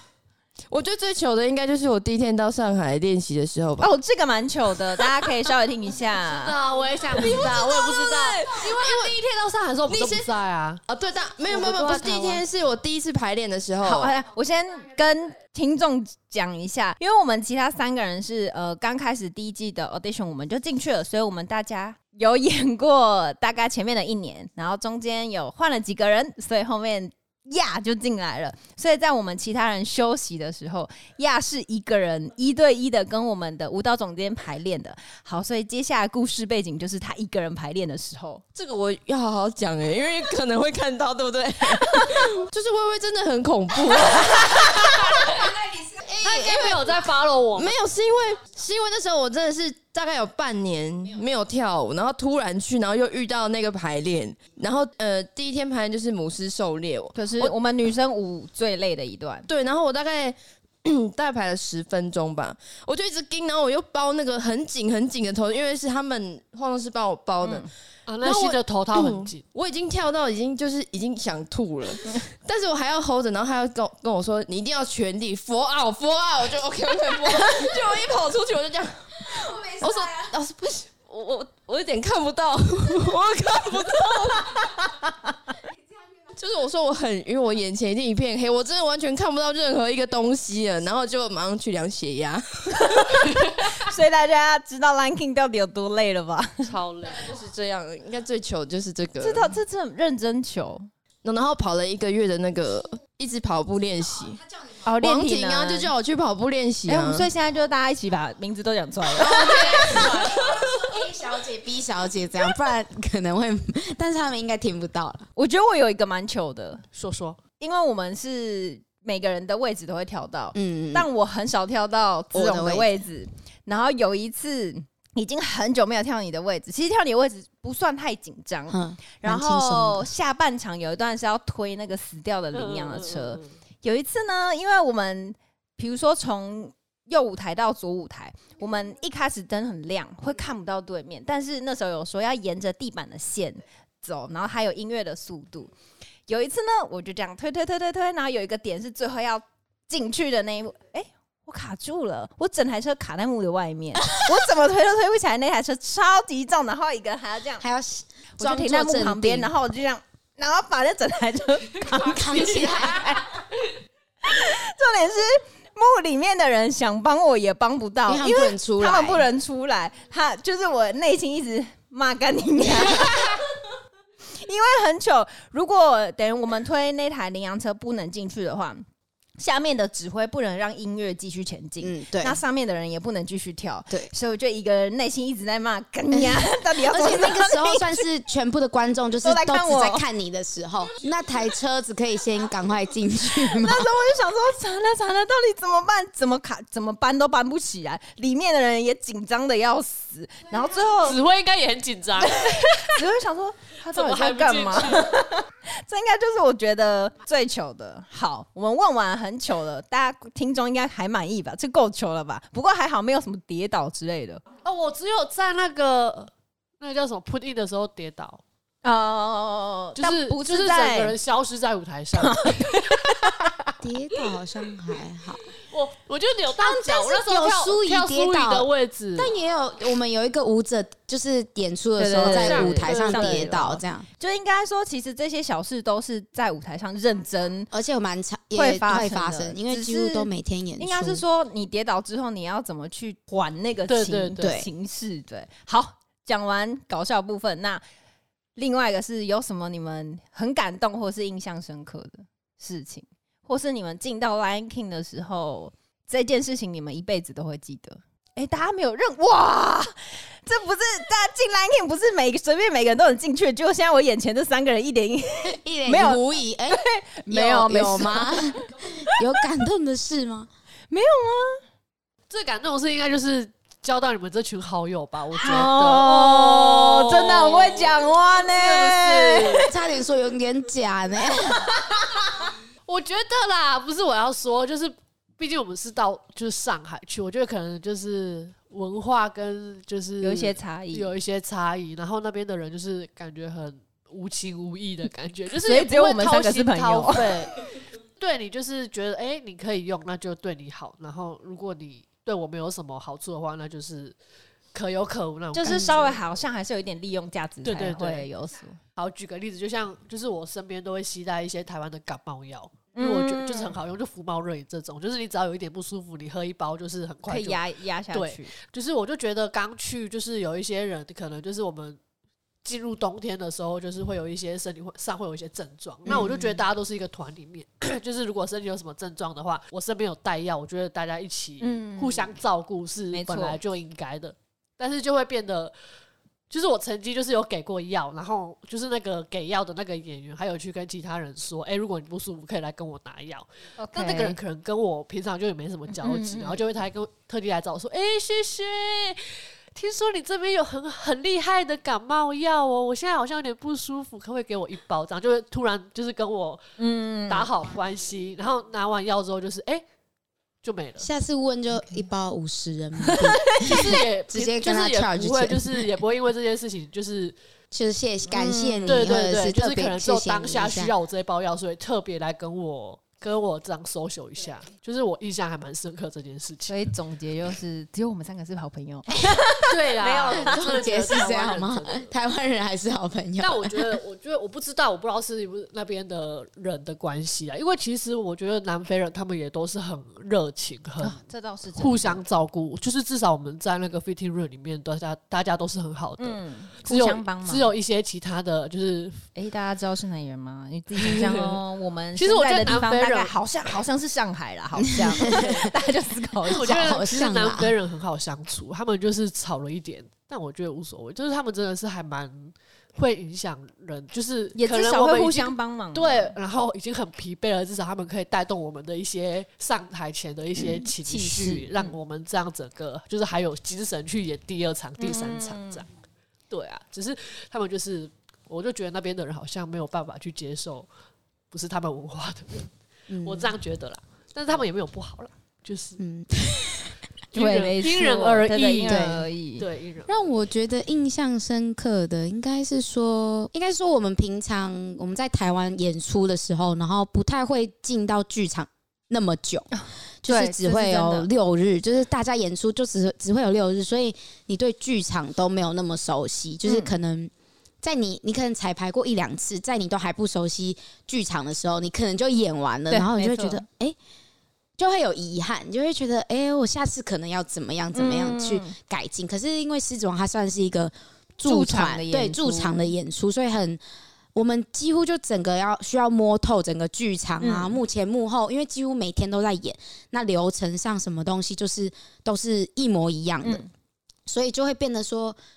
我觉得最糗的应该就是我第一天到上海练习的时候吧。哦，这个蛮糗的，大家可以稍微听一真下。啊的，我也想知道，我也 不知道，因为第一天到上海的时候，我们都你不先在 啊。啊，对，但没有没有没有，不是第一天，是我第一次排练的时候。好，哎我先跟听众讲一下，因为我们其他三个人是呃刚开始第一季的 audition 我们就进去了，所以我们大家有演过大概前面的一年，然后中间有换了几个人，所以后面亚就进来了。所以在我们其他人休息的时候，亚是一个人一对一的跟我们的舞蹈总监排练的。好，所以接下来故事背景就是他一个人排练的时候。这个我要好好讲哎、因为可能会看到，对不 对？就是微微真的很恐怖，他应该没有在 follow 我们，没有是因为是因为那时候我真的是大概有半年没有跳舞，然后突然去，然后又遇到那个排练，然后呃第一天排练就是母狮狩猎，可是我们女生舞最累的一段，对，然后我大概。 大概排了十分钟吧，我就一直盯，然后我又包那个很紧很紧的头，因为是他们化妆师帮我包的，啊那新的哦头套很 紧，我已经跳到已经就是已经想吐 了，但是我还要 hold 着，然后他要跟我跟我说你一定要全力 for out for out，我就 OK OK for out，就 我一跑出去我就这样，我啊说老师不行，我我我有点看不到， 我看不到， 就是我说我很晕，我眼前一定一片黑，我真的完全看不到任何一个东西了，然后就马上去量血压，所以大家知道 Lanking 到底有多累了吧？超累。就是这样，应该最糗就是这个，这套这这认真球然后跑了一个月的那个一直跑步练习。哦，王体婷啊，就叫我去跑步练习哎，我啊们。所以现在就大家一起把名字都讲出来了。 A 小姐、B 小姐这样，不然可能会，但是他们应该听不到了。我觉得我有一个蛮糗的，说说，因为我们是每个人的位置都会跳到，嗯，但我很少跳到子荣我的的位置。然后有一次已经很久没有跳你的位置，其实跳你的位置不算太紧张。嗯，然蛮轻松的后下半场有一段是要推那个死掉的羚羊的车，嗯，嗯嗯嗯有一次呢，因为我们比如说从右舞台到左舞台，我们一开始灯很亮，会看不到对面，但是那时候有说要沿着地板的线走，然后还有音乐的速度。有一次呢，我就这样推推推推推，然后有一个点是最后要进去的那一幕，哎、我卡住了，我整台车卡在幕的 外面，我怎么推都推不起来，那台车超级重，然后一个人还要这样，还要我就装停在作幕镇旁边，定然后我就这样，然后把那整台 车扛起来，重点是幕里面的人想帮我也帮不到，因因为他们不为能出来，他们不 能出来。他就是我内心一直骂干 你娘。因为很久，如果等于我们推那台羚羊车不能进去的话，下面的指挥不能让音乐继续前进，嗯，对那。上面的人也不能继续跳，对所以我就一个人内心一直在骂干你 娘， 到底要而怎么且那个时弄候你算是全部的观众，就是都都在看只我在看你的时候，那台车子可以先赶快进 去吗？那时候我就想说，惨了惨了，到底怎么办？怎么卡？怎么搬都搬不起来，里面的人也紧张的要死。啊然后最后指挥应该也很紧张，只会想说，他怎到么底还在不干进嘛？去？ 这应该就是我觉得最糗的。好，我们问完很糗了，大家听众应该还满意吧？这够糗了吧？不过还好没有什么跌倒之类的。 哦，我只有在那个那个叫什么 put in 的时候跌倒，哦，就但是不就是整在个人消失在舞台上，跌倒好像还好，我我就扭到脚，但我是那时候有跳苏怡跳跌苏怡倒的位置，但也有我们有一个舞者，就是演出的时候对对对在舞台上上跌上倒这样，就应该说，其实这些小事都是在舞台上认真。而且有蛮常也会发生的会发生，因为只几乎是都每天演出，应该是说，你跌倒之后，你要怎么去还那个对情对对情势？对，好，讲完搞笑部分，那另外一个是有什么你们很感动或是印象深刻的事情，或是你们进到 Lion King 的时候，这件事情你们一辈子都会记得。哎、大家没有认哇，这不是大家进 Lion King 不是每个随便每个人都能进去，结果现在我眼前这三个人一点印 一脸没有无疑， 哎，没有没有吗？ 有感动的事吗？最感动的是应该就是交到你们这群好友吧，我觉得哦，真的很会，讲话呢。哦是不是？差点说有点假呢， 我觉得啦，不是我要说，就是。毕竟我们是到就是上海去，我觉得可能就是文化跟就是有一些差异，有一些差异，然后那边的人就是感觉很无情无义的感 觉，就是所以也不只有会我们掏三个心是朋友 掏肺对你就是觉得哎、诶你可以用，那就对你好。然后如果你对我们有什么好处的话，那就是可有可无那种感就觉。是稍微好像还是有一点利用价值对才对对会有所。好，举个例子，就像就是我身边都会携带一些台湾的感冒药，因为我觉得嗯就是很好用，就福猫瑞这种，就是你只要有一点不舒服，你喝一包就是很可快以就。压压下对去，就是我就觉得刚去就是有一些人可能就是我们。进入冬天的时候，就是会有一些身体会上会有一些症状。那我就嗯觉得大家都是一个团里面， 就是如果身体有什么症状的话，我身边有带药，我觉得大家一起嗯互相照顾是没错本来就应该的。但是就会变得，就是我曾经就是有给过药，然后就是那个给药的那个演员，还有去跟其他人说，哎、如果你不舒服，可以来跟我拿药。但那个人可能跟我平常就也没什么交嗯集，嗯嗯然后就会他还跟我特地来找我说：“哎、薛薛，听说你这边有很很厉害的感冒药哦，我现在好像有点不舒服，可不可以给我一包？”这样就会突然就是跟我嗯打好关系，然后拿完药之后就是哎、就没了，下次问就一包五十人民币， 就是也直接就跟他是也 charge 不会，钱就是也不会因为这件事情 就是就是谢谢感谢你，嗯对嗯或者对对，是就特是可别能只谢有谢你当一下需下。要我这一包药，所以特别来跟我跟我这样 social 一下，就是我印象还蛮深刻这件事情。所以总结就是，只有我们三个是好朋 友。对呀、啊，没有总结是这样吗真的觉得台台湾人真的？湾人还是好朋友， 但我觉得，我觉得我不知道，我不知道是不是那边的人的关系啊。因为其实我觉得南非人他们也都是很热情，很这倒是互相照顾。就是至少我们在那个 fitting room 里面，大家大家都是很好的，嗯，只互有相帮忙。只有一些其他的，就是 哎，大家知道是哪里人吗？你自己想想 哦。我们其实我身觉在的得地南方非大人概好像好像是上海啦，好 像大家就思考一我下觉。好得其实像南啦非人很好相处，他们就是吵了一点，但我觉得无所谓，就是他们真的是还蛮会影响人，就是也可至能少我们会已互经相帮忙。对，然后已经很疲惫了，至少他们可以带动我们的一些上台前的一些情嗯气绪，势嗯让我们这样整个就是还有精神去演第二场、第三场这样。嗯对啊，只是他们就是，我就觉得那边的人好像没有办法去接受，不是他们文化的人，嗯我这样觉得啦。但是他们也没有不好啦，就是嗯，因对，人没错因人而对对异啊因对人而异。对因人让我觉得印象深刻的，应该是说，应该说我们平常我们在台湾演出的时候，然后不太会进到剧场那么久，就是只会哦这是真有的六日，就是大家演出就只只会有六日，所以你对剧场都没有那么熟悉，就是嗯可能。在你你可能彩排过一两次，在你都还不熟悉剧场的时候，你可能就演完了，对然后你就会没错觉得，哎、就会有遗憾，你就会觉得，哎、我下次可能要怎么样怎么样去嗯改进。可是因为狮子王它算是一个驻场团的演对出驻场的演出，所以很我们几乎就整个要需要摸透整个剧场啊，嗯幕前幕后，因为几乎每天都在演，那流程上什么东西就是都是一模一样的，嗯所以就会变得说